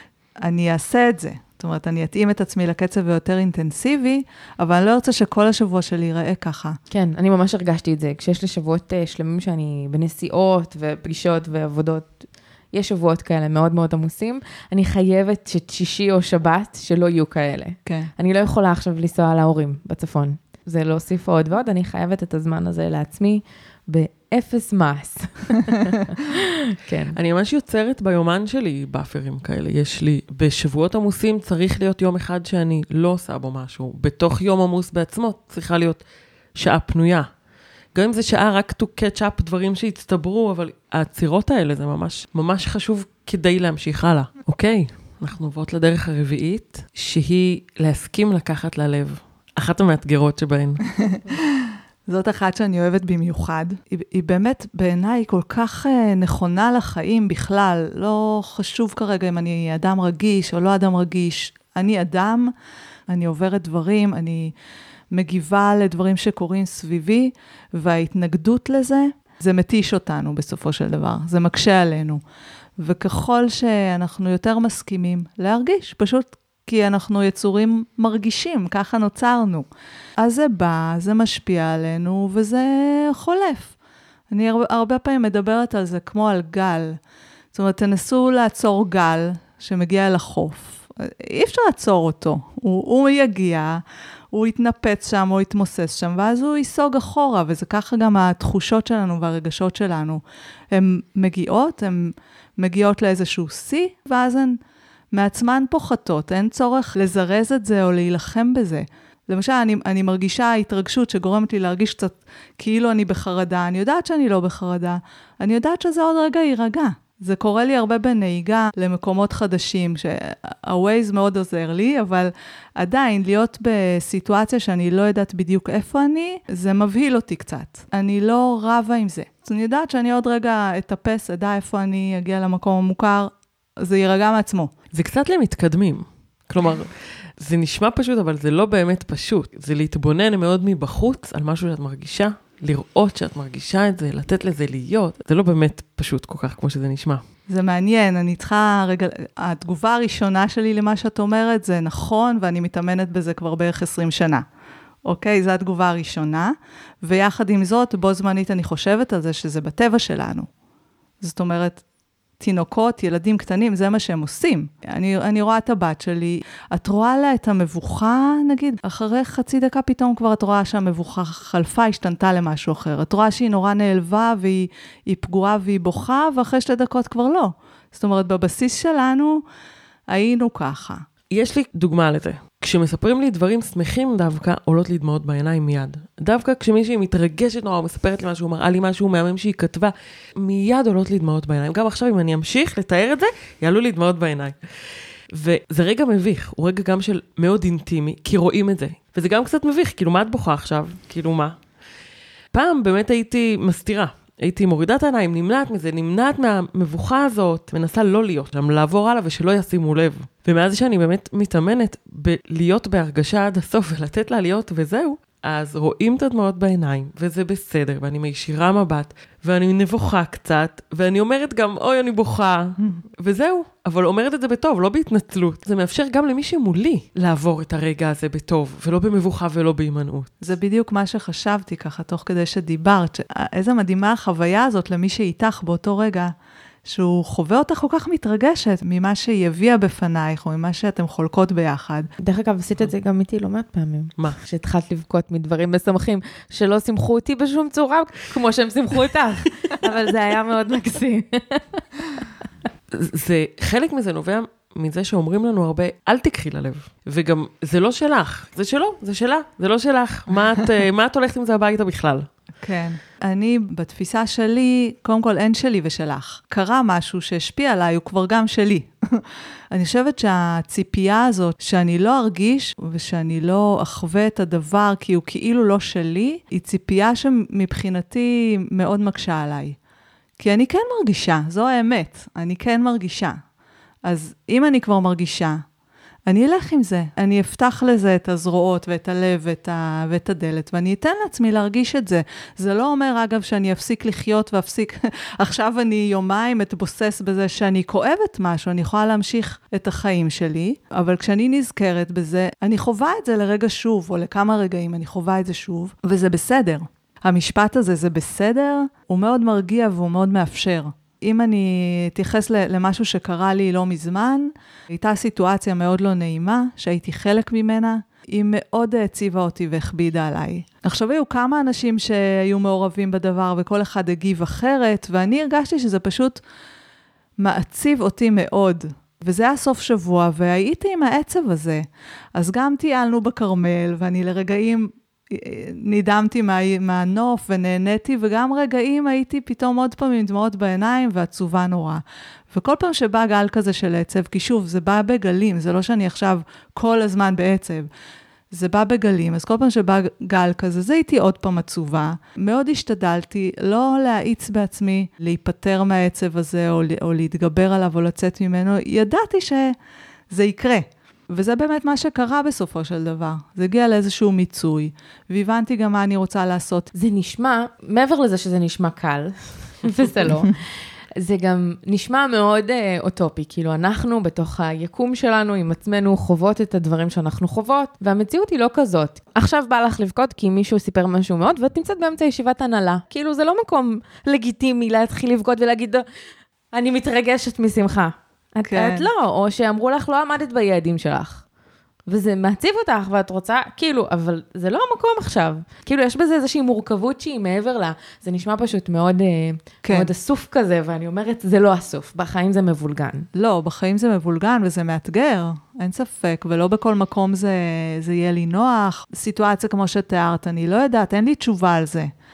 אני אעשה את זה. זאת אומרת, אני אתאים את עצמי לקצב היותר אינטנסיבי, אבל אני לא ארצה שכל השבוע שלי ייראה ככה. כן, אני ממש הרגשתי את זה. כשיש לי שבועות uh, שלמים שאני בנסיעות ופגישות ועבודות, יש שבועות כאלה מאוד מאוד עמוסים, אני חייבת ששישי או שבת שלא יהיו כאלה. כן. אני לא יכולה עכשיו לנסוע להורים בצפון. זה להוסיף עוד ועוד, אני חייבת את הזמן הזה לעצמי. באפס מס. כן. אני ממש יוצרת ביומן שלי באפרים כאלה. יש לי, בשבועות עמוסים צריך להיות יום אחד שאני לא עושה בו משהו. בתוך יום עמוס בעצמו צריכה להיות שעה פנויה. גם אם זה שעה רק to catch up דברים שהצטברו, אבל העצירות האלה זה ממש, ממש חשוב כדי להמשיך הלאה. אוקיי, אנחנו עוברות לדרך הרביעית, שהיא להסכים לקחת ללב. אחת המאתגרות שבהן. זאת אחת שאני אוהבת במיוחד. היא, היא באמת בעיניי כל כך uh, נכונה לחיים בכלל. לא חשוב כרגע אם אני אדם רגיש או לא אדם רגיש. אני אדם, אני עוברת דברים, אני מגיבה לדברים שקורים סביבי, וההתנגדות לזה, זה מתיש אותנו בסופו של דבר, זה מקשה עלינו. וככל שאנחנו יותר מסכימים להרגיש, פשוט כי אנחנו יצורים מרגישים, ככה נוצרנו. אז זה בא, זה משפיע עלינו, וזה חולף. אני הרבה, הרבה פעמים מדברת על זה כמו על גל. זאת אומרת, תנסו לעצור גל שמגיע אל החוף. אי אפשר לעצור אותו. הוא, הוא יגיע, הוא יתנפץ שם או יתמוסס שם, ואז הוא ייסוג אחורה, וזה ככה גם התחושות שלנו והרגשות שלנו. הן מגיעות, הן מגיעות לאיזשהו שיא, ואז הן מעצמן פוחתות, אין צורך לזרז את זה או להילחם בזה. למשל, אני, אני מרגישה התרגשות שגורמת לי להרגיש קצת כאילו אני בחרדה. אני יודעת שאני לא בחרדה, אני יודעת שזה עוד רגע יירגע. זה קורה לי הרבה בנהיגה למקומות חדשים, שה-Waze מאוד עוזר לי, אבל עדיין, להיות בסיטואציה שאני לא יודעת בדיוק איפה אני, זה מבהיל אותי קצת. אני לא רבה עם זה. אז אני יודעת שאני עוד רגע אטפס, אדע איפה אני אגיע למקום המוכר, זה יירגע מעצמו. זה קצת למתקדמים. כלומר, זה נשמע פשוט, אבל זה לא באמת פשוט. זה להתבונן מאוד מבחוץ על משהו שאת מרגישה, לראות שאת מרגישה את זה, לתת לזה להיות. זה לא באמת פשוט כל כך כמו שזה נשמע. זה מעניין, אני צריכה רגע, התגובה הראשונה שלי למה שאת אומרת זה נכון, ואני מתאמנת בזה כבר בערך 20 שנה. אוקיי? זו התגובה הראשונה, ויחד עם זאת, בו זמנית אני חושבת על זה שזה בטבע שלנו. זאת אומרת, תינוקות, ילדים קטנים, זה מה שהם עושים. אני, אני רואה את הבת שלי, את רואה לה את המבוכה, נגיד, אחרי חצי דקה פתאום כבר את רואה שהמבוכה חלפה, השתנתה למשהו אחר. את רואה שהיא נורא נעלבה והיא פגועה והיא בוכה, ואחרי שתי דקות כבר לא. זאת אומרת, בבסיס שלנו היינו ככה. יש לי דוגמה לזה. כשמספרים לי דברים שמחים דווקא, עולות לי דמעות בעיניים מיד. דווקא כשמישהי מתרגשת נורא, מספרת לי משהו, מראה לי משהו מהמם שהיא כתבה, מיד עולות לי דמעות בעיניים. גם עכשיו, אם אני אמשיך לתאר את זה, יעלו לי דמעות בעיניים. וזה רגע מביך, הוא רגע גם של מאוד אינטימי, כי רואים את זה. וזה גם קצת מביך, כאילו, מה את בוכה עכשיו? כאילו, מה? פעם באמת הייתי מסתירה. הייתי מורידה את העיניים, נמנעת מזה, נמנעת מהמבוכה הזאת, מנסה לא להיות שם, לעבור הלאה ושלא ישימו לב. ומאז שאני באמת מתאמנת בלהיות בהרגשה עד הסוף ולתת לה להיות וזהו, אז רואים את הדמעות בעיניים, וזה בסדר, ואני מישירה מבט, ואני נבוכה קצת, ואני אומרת גם, אוי, אני בוכה, וזהו. אבל אומרת את זה בטוב, לא בהתנצלות. זה מאפשר גם למי שמולי לעבור את הרגע הזה בטוב, ולא במבוכה ולא בהימנעות. זה בדיוק מה שחשבתי ככה, תוך כדי שדיברת, איזה מדהימה החוויה הזאת למי שאיתך באותו רגע. שהוא חווה אותך כל כך מתרגשת ממה שהיא הביאה בפנייך, או ממה שאתם חולקות ביחד. דרך אגב, עשית את זה גם איתי לא מעט פעמים. מה? שהתחלת לבכות מדברים משמחים, שלא שימחו אותי בשום צורה, כמו שהם שימחו אותך, אבל זה היה מאוד מקסים. זה, חלק מזה נובע מזה שאומרים לנו הרבה, אל תקחי ללב. וגם, זה לא שלך, זה שלו, זה שלה, זה לא שלך. מה את, אה, מה את הולכת עם זה הביתה בכלל? כן. אני, בתפיסה שלי, קודם כל אין שלי ושלך. קרה משהו שהשפיע עליי, הוא כבר גם שלי. אני חושבת שהציפייה הזאת, שאני לא ארגיש ושאני לא אחווה את הדבר כי הוא כאילו לא שלי, היא ציפייה שמבחינתי מאוד מקשה עליי. כי אני כן מרגישה, זו האמת, אני כן מרגישה. אז אם אני כבר מרגישה, אני אלך עם זה. אני אפתח לזה את הזרועות ואת הלב ואת, ה... ואת הדלת, ואני אתן לעצמי להרגיש את זה. זה לא אומר, אגב, שאני אפסיק לחיות ואפסיק... עכשיו אני יומיים אתבוסס בזה שאני כואבת משהו, אני יכולה להמשיך את החיים שלי, אבל כשאני נזכרת בזה, אני חווה את זה לרגע שוב, או לכמה רגעים אני חווה את זה שוב, וזה בסדר. המשפט הזה, זה בסדר, הוא מאוד מרגיע והוא מאוד מאפשר. אם אני אתייחס למשהו שקרה לי לא מזמן, הייתה סיטואציה מאוד לא נעימה, שהייתי חלק ממנה, היא מאוד העציבה אותי והכבידה עליי. עכשיו, היו כמה אנשים שהיו מעורבים בדבר, וכל אחד הגיב אחרת, ואני הרגשתי שזה פשוט מעציב אותי מאוד. וזה היה סוף שבוע, והייתי עם העצב הזה. אז גם טיילנו בכרמל, ואני לרגעים נדהמתי מה, מהנוף ונהניתי, וגם רגעים הייתי פתאום עוד פעם עם דמעות בעיניים ועצובה נורא. וכל פעם שבא גל כזה של עצב, כי שוב, זה בא בגלים, זה לא שאני עכשיו כל הזמן בעצב. זה בא בגלים, אז כל פעם שבא גל כזה, זה הייתי עוד פעם עצובה. מאוד השתדלתי לא להאיץ בעצמי, להיפטר מהעצב הזה, או, או להתגבר עליו, או לצאת ממנו. ידעתי שזה יקרה. וזה באמת מה שקרה בסופו של דבר. זה הגיע לאיזשהו מיצוי, והבנתי גם מה אני רוצה לעשות. זה נשמע, מעבר לזה שזה נשמע קל, וזה לא, זה גם נשמע מאוד אה, אוטופי, כאילו אנחנו בתוך היקום שלנו עם עצמנו חוות את הדברים שאנחנו חוות, והמציאות היא לא כזאת. עכשיו בא לך לבכות כי מישהו סיפר משהו מאוד, ואת נמצאת באמצע ישיבת הנהלה. כאילו זה לא מקום לגיטימי להתחיל לבכות ולהגיד, אני מתרגשת משמחה. את, כן. את לא, או שאמרו לך, לא עמדת ביעדים שלך. וזה מעציב אותך, ואת רוצה, כאילו, אבל זה לא המקום עכשיו. כאילו, יש בזה איזושהי מורכבות שהיא מעבר לה. זה נשמע פשוט מאוד, אה, כן. מאוד אסוף כזה, ואני אומרת, זה לא אסוף, בחיים זה מבולגן. לא, בחיים זה מבולגן וזה מאתגר, אין ספק, ולא בכל מקום זה, זה יהיה לי נוח. סיטואציה כמו שתיארת, אני לא יודעת, אין לי תשובה על זה.